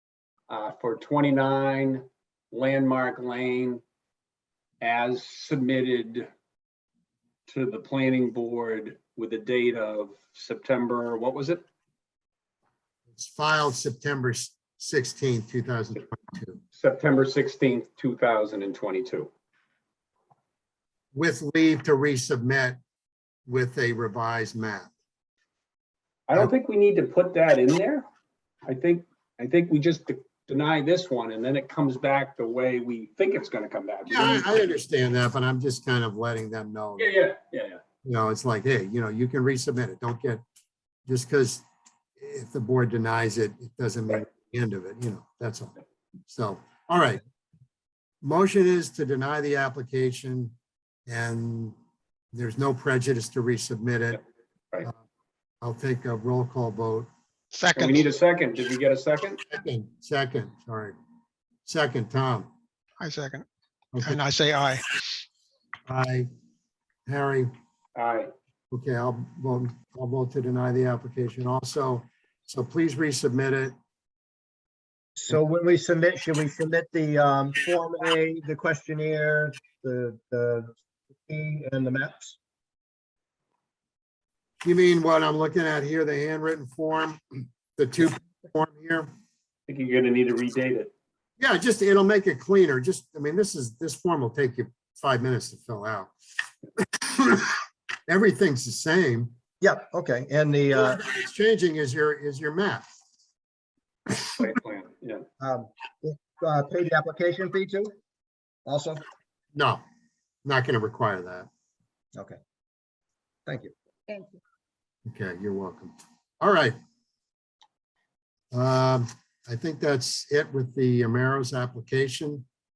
uh, for 29 Landmark Lane as submitted to the planning board with a date of September, what was it? it's filed September 16, 2022. September 16th, 2022. with leave to resubmit with a revised map. I don't think we need to put that in there. I think, I think we just de- deny this one and then it comes back the way we think it's gonna come back. Yeah, I, I understand that, but I'm just kind of letting them know, Yeah, you yeah, yeah, yeah. know, it's like, hey, you know, you can resubmit it. Don't get, just because if the board denies it, it doesn't mean the end of it, you know, that's all. So, all right. Motion is to deny the application and there's no prejudice to resubmit it. Uh, Right. I'll take a roll call vote. And we need second, a second. Did we get a second? Second, second, sorry. Second, Tom. I second, Okay. and I say aye. Aye. Harry, All right, okay, I'll vote, I'll vote to deny the application also. So please resubmit it. so when we submit, should we submit the um, Form A, the questionnaire, the, the fee and the maps? You mean what I'm looking at here, the handwritten form, the two form here? I think you're gonna need to redate it. Yeah, just, it'll make it cleaner. Just, I mean, this is, this form will take you five minutes to fill out. Everything's the same. Yeah, okay, and the, uh, What's changing is your, is your map. Site plan, yeah. um, uh, pay the application fee too? Also, No, not going to require that. okay. Thank you. Thank you. Okay, you're welcome. All right. Um, I think that's it with the Ameros application.